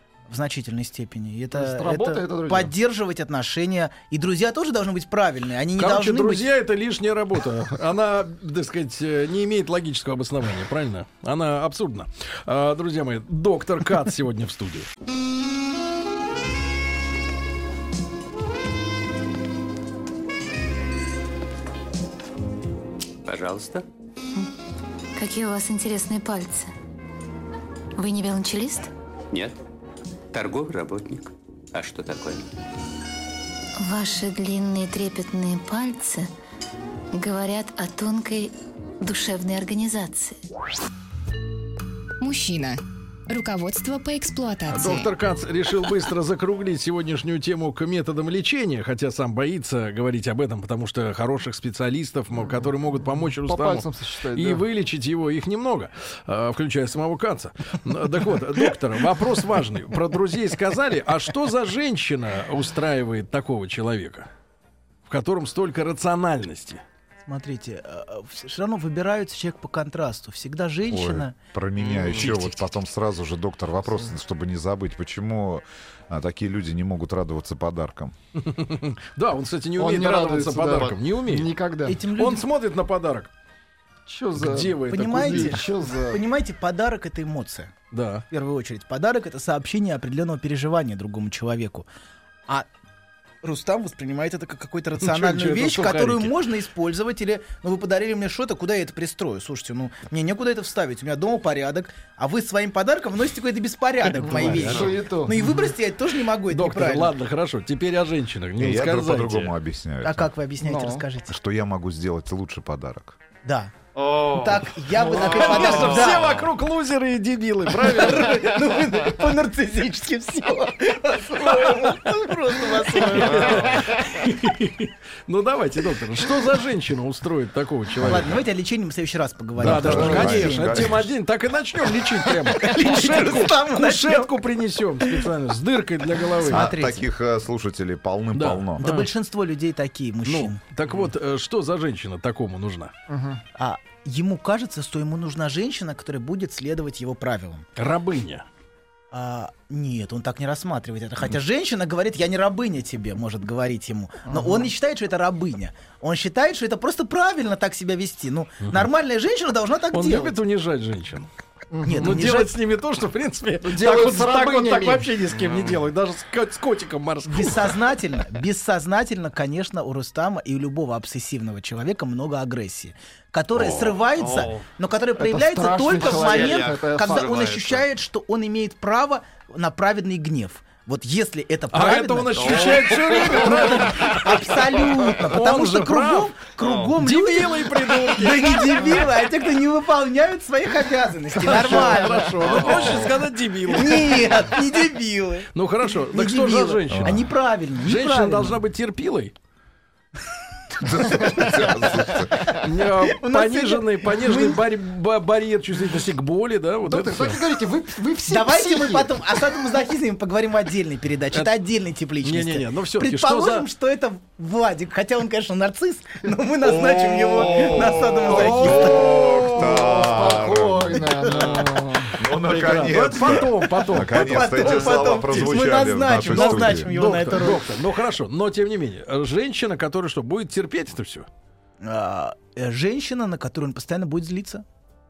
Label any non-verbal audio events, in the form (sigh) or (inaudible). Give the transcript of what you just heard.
в значительной степени. И Это, То есть работа это друзья. поддерживать отношения. И друзья тоже должны быть правильные. Они не Короче, должны друзья, это лишняя работа. Она, так сказать, э, не имеет логического обоснования, правильно? Она абсурдна. А, Друзья мои, доктор Кат сегодня в студии. Пожалуйста. Какие у вас интересные пальцы. Вы не велончелист? Нет. Торговый работник. А что такое? Ваши длинные трепетные пальцы говорят о тонкой душевной организации. Мужчина. Руководство по эксплуатации. Доктор Кац решил быстро закруглить сегодняшнюю тему к методам лечения, хотя сам боится говорить об этом, потому что хороших специалистов, м, которые могут помочь По Рустаму пальцам сосчитать. и да. вылечить его, их немного, э, включая самого Каца. Н- Так вот, доктор, вопрос важный. Про друзей сказали, а что за женщина устраивает такого человека, в котором столько рациональности? быть... Смотрите, э, все равно выбирается человек по контрасту. Всегда женщина... Ой, про меня еще вот потом сразу же, доктор, вопрос, чтобы не забыть, почему а, такие люди не могут радоваться подаркам? Да, он, кстати, не Он умеет не радоваться радуется, да. подаркам, не умеет. Никогда. Этим людям... Он смотрит на подарок. Чё за... Где вы это Понимаете? купили? Блин, чё за... Понимаете, подарок — это эмоция. Да. в первую очередь. Подарок это сообщение определенного переживания другому человеку. А Рустам воспринимает это как какую-то рациональную ничего, это вещь, сухарики. которую можно использовать, или ну вы подарили мне что-то, куда я это пристрою? Слушайте, ну мне некуда это вставить, у меня дома порядок, а вы своим подарком вносите какой-то беспорядок в мои вещи. Суету. Ну и выбросить я это тоже не могу, это Доктор, неправильно. ладно, хорошо, теперь о женщинах. Не я друг- сказайте. по-другому объясняю. А это. как вы объясняете, Ну. Но. расскажите. Что я могу сделать лучше подарок? Да. О, Так, я бы такой Конечно, подарок... все Да. вокруг лузеры и дебилы, правильно? (laughs) Ну вы по-нарциссически все. Просто (laughs) вас (laughs) Ну давайте, доктор, что за женщина устроит такого человека? Ладно, давайте о лечении мы в следующий раз поговорим. Да, да, Давай, да, конечно, конечно. (laughs) тема один, так и начнем лечить прямо. Кушетку, Рустама начнем. кушетку принесем специально, с дыркой для головы. А Смотрите. таких э, слушателей полным-полно. (laughs) Да большинство людей такие, Ну, мужчин. так вот, э, что за женщина такому нужна? А ему кажется, что ему нужна женщина, которая будет следовать его правилам. Рабыня. А, нет, он так не рассматривает это. Хотя женщина говорит, я не рабыня тебе, может говорить ему. Но он не считает, что это рабыня. Он считает, что это просто правильно так себя вести. Ну, нормальная женщина должна так Он делать. любит унижать женщин. Нет, Ну, унижать- делать с ними то, что, в принципе, так делают вот с так вот так рабынями. вообще ни с кем не делают. Даже с ко- с котиком морским. Бессознательно, бессознательно, конечно, у Рустама и у любого обсессивного человека много агрессии, которая срывается, о. но которая Это проявляется страшный только в человек, момент, это когда он срывается. ощущает, что он имеет право на праведный гнев. Вот если это А правильно, это он ощущает все время, правильно? абсолютно, потому Он что же кругом, кругом люди, Дебилы и придурки. (laughs) да не дебилы, а те, кто не выполняют своих обязанностей, нормально. Хорошо, ну проще сказать дебилы. Нет, не дебилы. Ну хорошо, Не А, так что же дебилы, женщина? Они правильные. Женщина неправильные. должна быть терпилой. (laughs) У нас Пониженный, пониженный э, барь- ба- барьер чувствительности к боли, да, вот это Доктор, так и всё. говорите, вы, вы все Давайте мы психи. потом о садомазохизме поговорим в отдельной передаче. Это, Это- отдельный тип личности. Не-не-не, ну всё-таки, что Предположим, за- что, это Владик. Хотя он, конечно, нарцисс, но мы назначим его на садомазохиста. Доктор! Спокойно. ну. Ой, да. Наконец-то. Потом, потом. а Наконец-то эти слова прозвучали Мы в назначим, нашей назначим студии. его на эту Доктор, роль. доктор, ну хорошо, но тем не менее, э, женщина, которая что, будет терпеть это все? А, э, Женщина, на которую он постоянно будет злиться.